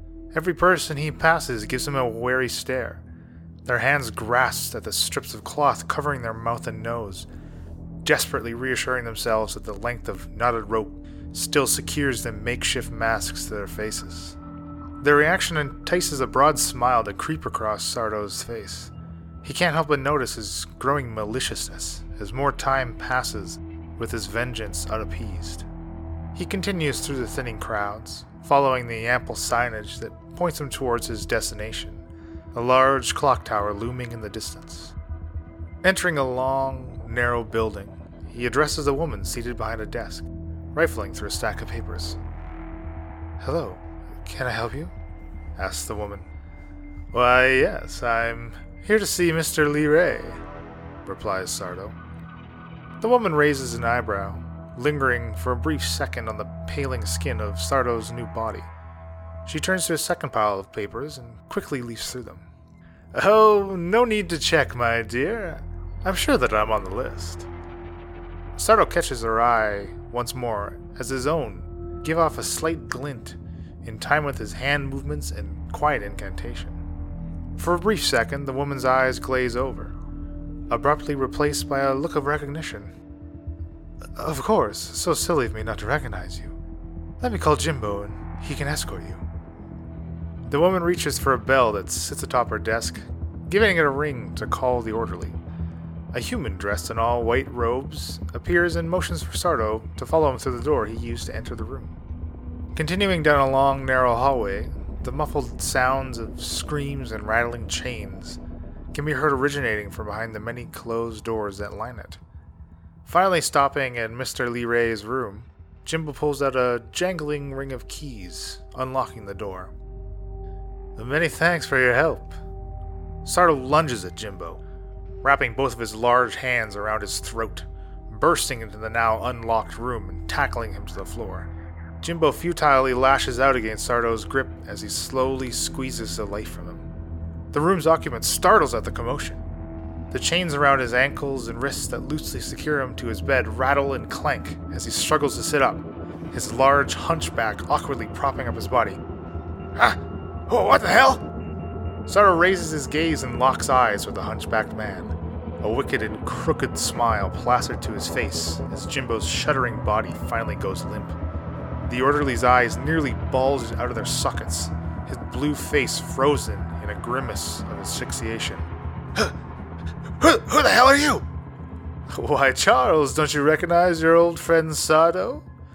Every person he passes gives him a wary stare. Their hands grasped at the strips of cloth covering their mouth and nose, desperately reassuring themselves that the length of knotted rope still secures the makeshift masks to their faces. Their reaction entices a broad smile to creep across Sardo's face. He can't help but notice his growing maliciousness as more time passes with his vengeance unappeased. He continues through the thinning crowds, following the ample signage that points him towards his destination, a large clock tower looming in the distance. Entering a long, narrow building, he addresses a woman seated behind a desk, rifling through a stack of papers. Hello, can I help you? asks the woman. Why, yes, I'm here to see Mr. Lee Ray, replies Sardo. The woman raises an eyebrow, lingering for a brief second on the paling skin of Sardo's new body. She turns to a second pile of papers and quickly leafs through them. Oh, no need to check, my dear. I'm sure that I'm on the list. Sardo catches her eye once more as his own give off a slight glint in time with his hand movements and quiet incantation. For a brief second, the woman's eyes glaze over, abruptly replaced by a look of recognition. Of course, so silly of me not to recognize you. Let me call Jimbo and he can escort you. The woman reaches for a bell that sits atop her desk, giving it a ring to call the orderly. A human dressed in all white robes appears and motions for Sardo to follow him through the door he used to enter the room. Continuing down a long, narrow hallway, the muffled sounds of screams and rattling chains can be heard originating from behind the many closed doors that line it. Finally, stopping at Mr. Lee Ray's room, Jimbo pulls out a jangling ring of keys, unlocking the door. Many thanks for your help. Sardo lunges at Jimbo, wrapping both of his large hands around his throat, bursting into the now unlocked room and tackling him to the floor. Jimbo futilely lashes out against Sardo's grip as he slowly squeezes the life from him. The room's occupant startles at the commotion. The chains around his ankles and wrists that loosely secure him to his bed rattle and clank as he struggles to sit up, his large hunchback awkwardly propping up his body. Huh? Oh, what the hell? Sardo raises his gaze and locks eyes with the hunchbacked man, a wicked and crooked smile plastered to his face as Jimbo's shuddering body finally goes limp. The orderly's eyes nearly bulged out of their sockets, his blue face frozen in a grimace of asphyxiation. Who, who the hell are you? Why, Charles, don't you recognize your old friend Sardo?